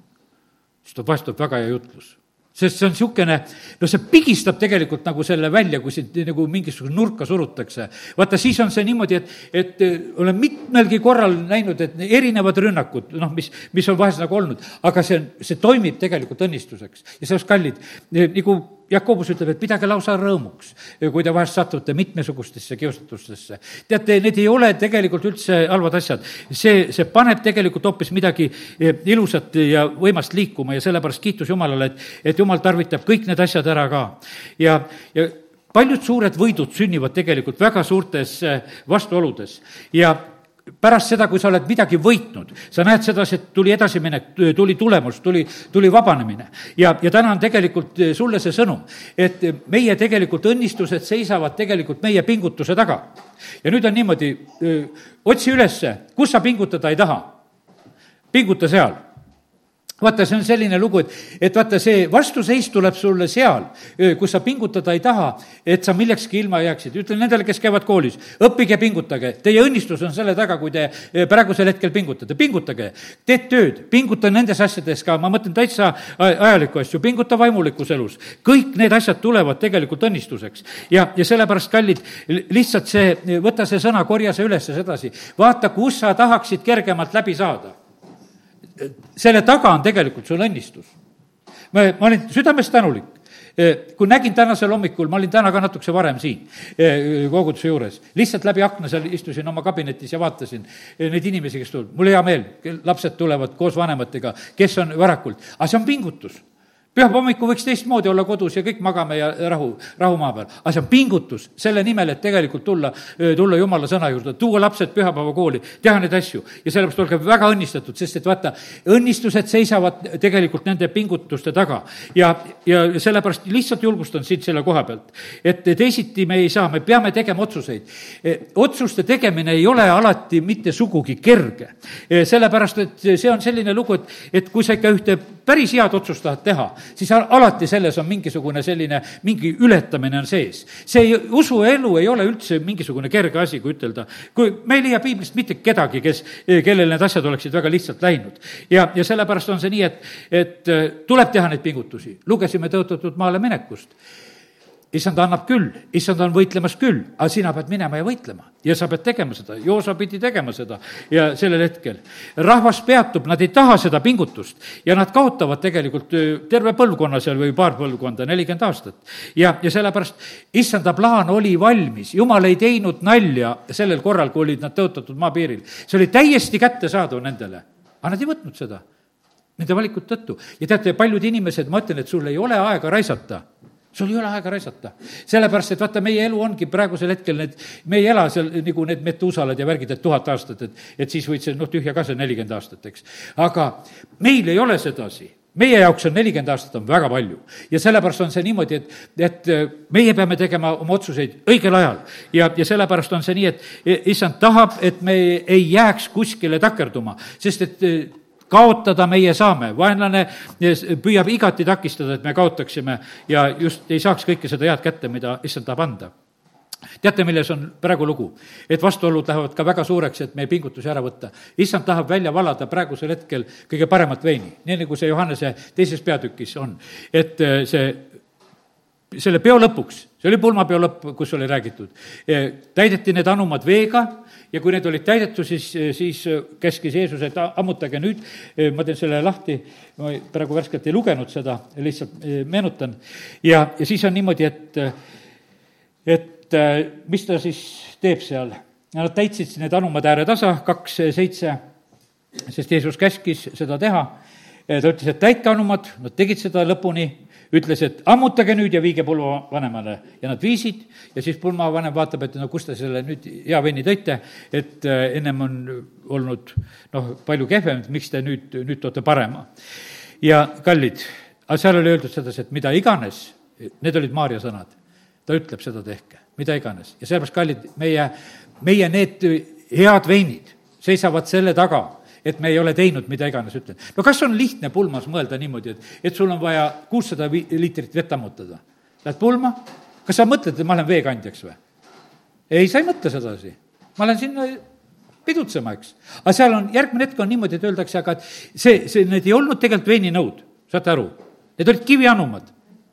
siis tuleb tuleb väga hea jutlus sest see on niisugune, no see pigistab tegelikult nagu selle välja, kui sind nagu mingisuguse nurka surutakse. vaata, siis on see niimoodi, et, et eh, olen mitmelgi korral näinud, et erinevad rünnakud, noh, mis, mis on vahest nagu olnud, aga see on, see toimib tegelikult õnnistuseks. ja sellepärast, kallid, eh, nagu Jakobus ütleb, et pidage lausa rõõmuks, kui te vahest satute mitmesugustesse kiusatustesse. teate, need ei ole tegelikult üldse halvad asjad. see, see paneb tegelikult hoopis midagi eh, ilusat ja võimast liikuma ja sellepärast kiitus Jumalale, et, et Jumal tarvitab kõik need asjad ära ka. ja, ja paljud suured võidud sünnivad tegelikult väga suurtes eh, vastuoludes ja pärast seda, kui sa oled midagi võitnud, sa näed sedasi, et tuli edasiminek, tuli tulemus, tuli, tuli vabanemine. ja, ja täna on tegelikult eh, sulle see sõnum, et meie tegelikult õnnistused seisavad tegelikult meie pingutuse taga. ja nüüd on niimoodi, eh, otsi ülesse, kus sa pingutada ei taha. pinguta seal vaata, see on selline lugu, et, et vaata, see vastuseis tuleb sulle seal, kus sa pingutada ei taha, et sa millekski ilma jääksid. ütlen nendele, kes käivad koolis, õppige, pingutage. Teie õnnistus on selle taga, kui te praegusel hetkel pingutate. pingutage, teed tööd, pinguta nendes asjades ka, ma mõtlen täitsa ajalikku asju, pinguta vaimulikus elus. kõik need asjad tulevad tegelikult õnnistuseks. ja, ja sellepärast, kallid, lihtsalt see, võta see sõna, korja see üles sedasi. vaata, kus sa tahaksid kergemalt läbi saada selle taga on tegelikult sul õnnistus. ma, ma olin südamest tänulik. E, kui nägin tänasel hommikul, ma olin täna ka natukese varem siin e, koguduse juures, lihtsalt läbi akna seal istusin oma kabinetis ja vaatasin e, neid inimesi, kes tulevad, mul hea meel, lapsed tulevad koos vanematega, kes on varakult, aga see on pingutus pühapäeva hommikul võiks teistmoodi olla kodus ja kõik magame ja rahu, rahu maa peal. aga see on pingutus selle nimel, et tegelikult tulla, tulla jumala sõna juurde, tuua lapsed pühapäeva kooli, teha neid asju. ja sellepärast olge väga õnnistatud, sest et vaata, õnnistused seisavad tegelikult nende pingutuste taga. ja, ja sellepärast lihtsalt julgustan sind selle koha pealt, et teisiti me ei saa, me peame tegema otsuseid. E, otsuste tegemine ei ole alati mitte sugugi kerge. E, sellepärast, et see on selline lugu, et, et kui sa ikka ühte päris head otsust tahad teha, siis alati selles on mingisugune selline, mingi ületamine on sees. see usuelu ei ole üldse mingisugune kerge asi, kui ütelda. kui me ei leia piiblist mitte kedagi, kes, kellel need asjad oleksid väga lihtsalt läinud. ja, ja sellepärast on see nii, et, et äh, tuleb teha neid pingutusi. lugesime tõotatud maale minekust issand annab küll, issand on võitlemas küll, aga sina pead minema ja võitlema. ja sa pead tegema seda, Joosa pidi tegema seda ja sellel hetkel. rahvas peatub, nad ei taha seda pingutust ja nad kaotavad tegelikult terve põlvkonna seal või paar põlvkonda, nelikümmend aastat. ja, ja sellepärast issanda plaan oli valmis, jumal ei teinud nalja sellel korral, kui olid nad tõotatud maapiiril. see oli täiesti kättesaadav nendele, aga nad ei võtnud seda nende valikute tõttu. ja teate, paljud inimesed, ma ütlen, et sul ei ole aega raisata sul ei ole aega raisata. sellepärast, et vaata, meie elu ongi praegusel hetkel need, me ei ela seal nagu need metuusalad ja värgid, et tuhat aastat, et, et siis võid see, noh, tühja ka see nelikümmend aastat, eks. aga meil ei ole sedasi meie jaoks on nelikümmend aastat on väga palju ja sellepärast on see niimoodi, et, et meie peame tegema oma otsuseid õigel ajal. ja, ja sellepärast on see nii, et issand tahab, et me ei jääks kuskile takerduma, sest et kaotada meie saame, vaenlane püüab igati takistada, et me kaotaksime ja just ei saaks kõike seda head kätte, mida issand tahab anda teate, milles on praegu lugu? et vastuolud lähevad ka väga suureks, et meie pingutusi ära võtta. issand tahab välja valada praegusel hetkel kõige paremat veini, nii nagu see Johannese teises peatükis on. et äh, see, selle peo lõpuks, see oli pulmapeo lõpp, kus oli räägitud, täideti need anumad veega ja kui need olid täidetud, siis, siis käskis Jeesus, et ammutage nüüd, ma teen selle lahti, ma praegu värskelt ei lugenud seda, lihtsalt eh, meenutan, ja, ja siis on niimoodi, et, et mis ta siis teeb seal. Nad täitsid need anumad ääretasa, kaks seitse, sest Jeesus käskis seda teha, ta ütles, et täitke anumad, nad tegid seda lõpuni ütles, et ammutage nüüd ja viige pulmavanemale. ja nad viisid ja siis pulmavanem vaatab, et no kust te selle nüüd hea veini tõite, et äh, ennem on olnud noh, palju kehvem, miks te nüüd, nüüd toote parema. ja kallid, aga seal oli öeldud sedasi, et mida iganes, need olid Maarja sõnad, ta ütleb, seda tehke, mida iganes. ja sellepärast, kallid, meie, meie need head veinid seisavad selle taga et me ei ole teinud mida iganes, ütlen. no kas on lihtne pulmas mõelda niimoodi, et, et sul on vaja kuussada liitrit vett ammutada? Lähed pulma, kas sa mõtled, et ma olen veekandjaks või? ei, sa ei mõtle sedasi. ma lähen sinna pidutsema, eks. aga seal on, järgmine hetk on niimoodi, et öeldakse, aga et see, see, need ei olnud tegelikult veininõud, saate aru? Need olid kivianumad